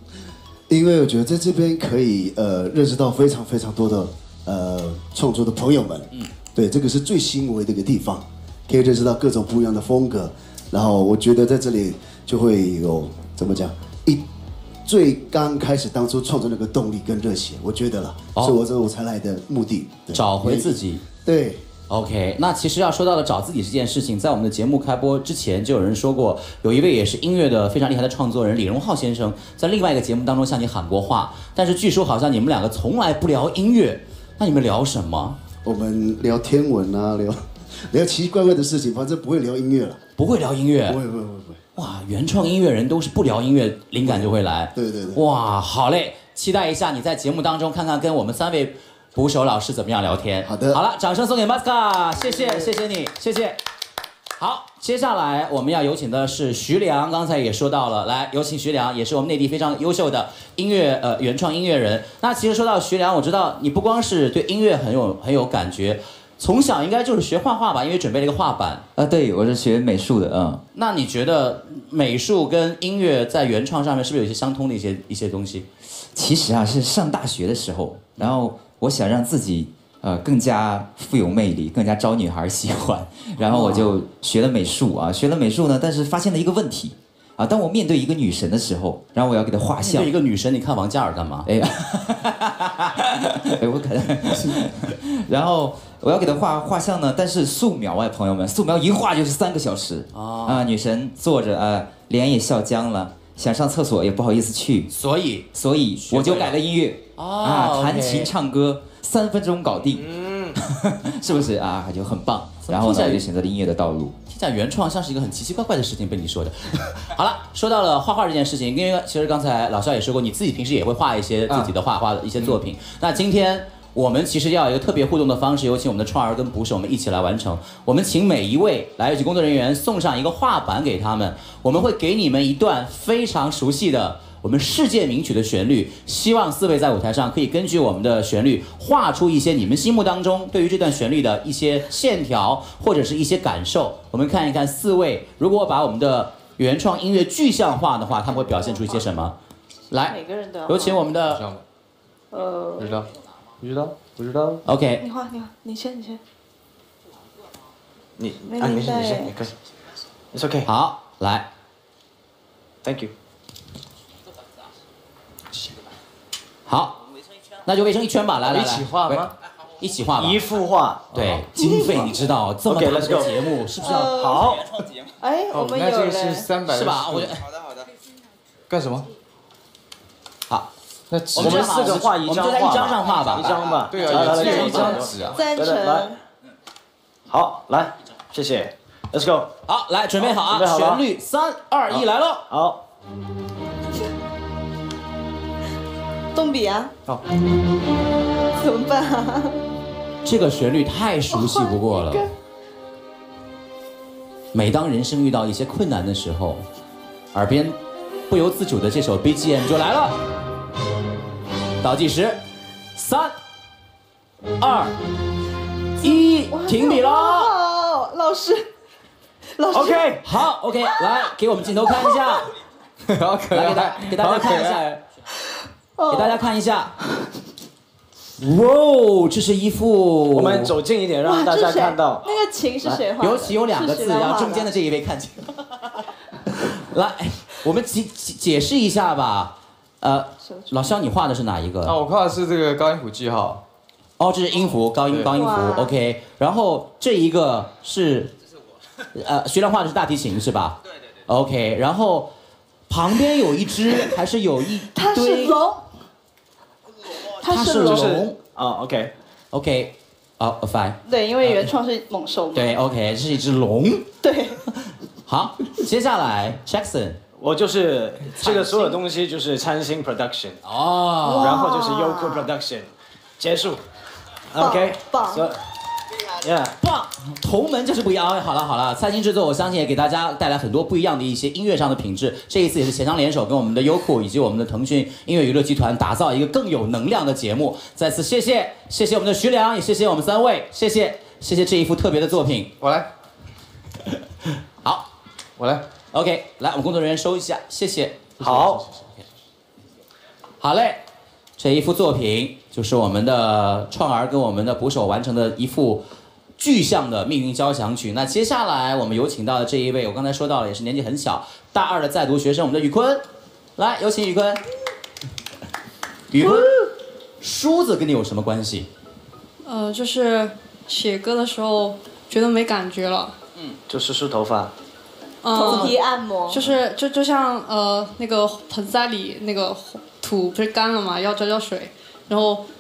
因为我觉得在这边可以呃认识到非常非常多的呃创作的朋友们，嗯，对，这个是最欣慰的一个地方，可以认识到各种不一样的风格，然后我觉得在这里就会有怎么讲一最刚开始当初创作那个动力跟热血，我觉得了，哦所以我这我才来的目的，对找回自己。对。OK，那其实要说到了找自己这件事情，在我们的节目开播之前，就有人说过，有一位也是音乐的非常厉害的创作人李荣浩先生，在另外一个节目当中向你喊过话，但是据说好像你们两个从来不聊音乐，那你们聊什么？我们聊天文啊，聊 聊奇奇怪怪的事情，反正不会聊音乐了。不会聊音乐不，会，不会，不会，不会。哇，原创音乐人都是不聊音乐，灵感就会来。对对对哇，好嘞，期待一下你在节目当中看看跟我们三位捕手老师怎么样聊天。好的好了，掌声送给 Masca，谢谢，谢谢你，谢谢。好，接下来我们要有请的是徐良，刚才也说到了，来有请徐良，也是我们内地非常优秀的音乐呃原创音乐人。那其实说到徐良，我知道你不光是对音乐很有很有感觉，从小应该就是学画画吧，因为准备了一个画板。啊，对，我是学美术的，嗯，那你觉得美术跟音乐在原创上面是不是有一些相通的一些一些东西？其实啊是上大学的时候，然后我想让自己呃更加富有魅力，更加招女孩喜欢，然后我就学了美术啊，学了美术呢，但是发现了一个问题。啊，当我面对一个女神的时候，然后我要给她画像对一，个女神，你看王嘉尔干嘛？哎呀，哎我可能，然后我要给她画画像呢，但是素描啊，朋友们，素描一画就是三个小时哦。啊，女神坐着啊，脸也笑僵了，想上厕所也不好意思去，所以所以我就改了音乐哦啊，弹琴唱歌三分钟搞定。是不是啊？就很棒。然后呢，就选择了音乐的道路。听起来原创像是一个很奇奇怪怪的事情，被你说的。好了，说到了画画这件事情，因为其实刚才老肖也说过，你自己平时也会画一些自己的画画的一些作品。那今天我们其实要有一个特别互动的方式，有请我们的创儿跟捕手，我们一起来完成。我们请每一位来有机工作人员送上一个画板给他们，我们会给你们一段非常熟悉的。我们世界名曲的旋律，希望四位在舞台上可以根据我们的旋律画出一些你们心目当中对于这段旋律的一些线条或者是一些感受。我们看一看四位，如果把我们的原创音乐具象化的话，他们会表现出一些什么？来，每个人都有请我们的呃不，知道，不知道，不知道。OK，你画，你画，你先，你先。你啊，没明白你先，你先，你可以。It's okay. 好，来，Thank you. 好，那就围成一圈吧，来来来，一起画吗？一起画吧。一幅画。对，经费你知道，这么 OK，大的节目是不是要呃好。哎，我们有那这个是嘞。三百是吧？我觉得干什么？我们四个画一张我们就在一张上画吧一张吧。对啊，来来一一张张纸啊。赞对对来成。好，来，谢谢。Let's go。好，来准备好啊，准备好了旋律三二一来喽。好，动笔啊？好。怎么办啊？这个旋律太熟悉不过了。每当人生遇到一些困难的时候，耳边不由自主的这首 BGM 就来了。倒计时，三、二、一，停笔了。哦，老师，老师。OK，好，OK，来给我们镜头看一下，好可来给大爱，给大家看一下给大家看一下。哇哦，这是一幅我们走近一点，让大家看到。那个琴是谁画的？尤其有两个字，让中间的这一位看清。来，我们解解解释一下吧。呃，老肖，你画的是哪一个？啊，我画的是这个高音谱记号。哦，这是音符，高音高音符，OK。然后这一个是，呃，徐良画的是大提琴是吧？对对对。OK，然后旁边有一只，还是有一它是？龙，它是它龙。龙。啊，OK，OK，好，fine。对，因为原创是猛兽嘛。对，OK，这是一只龙。对。好，接下来 Jackson。我就是这个所有东西就是灿星 Production，哦，然后就是 Yoko Production，结束。OK，棒 So- Yeah，棒，同门就是不一样。哎好了好了，灿星制作，我相信也给大家带来很多不一样的一些音乐上的品质。这一次也是协商联手，跟我们的优酷以及我们的腾讯音乐娱乐集团打造一个更有能量的节目。再次谢谢，谢谢我们的徐良，也谢谢我们三位，谢谢谢谢这一幅特别的作品。我来，好我来。，OK，来我们工作人员收一下，谢谢。好，好嘞，这一幅作品就是我们的创儿跟我们的捕手完成的一幅具象的命运交响曲。那接下来我们有请到的这一位，我刚才说到了，也是年纪很小，大二的在读学生，我们的宇坤，来有请宇坤。宇坤，梳子跟你有什么关系？呃，就是写歌的时候觉得没感觉了，嗯就是梳头发。头嗯，皮按摩。就是就就像呃那个盆栽里那个土不是干了嘛，要浇浇水，然后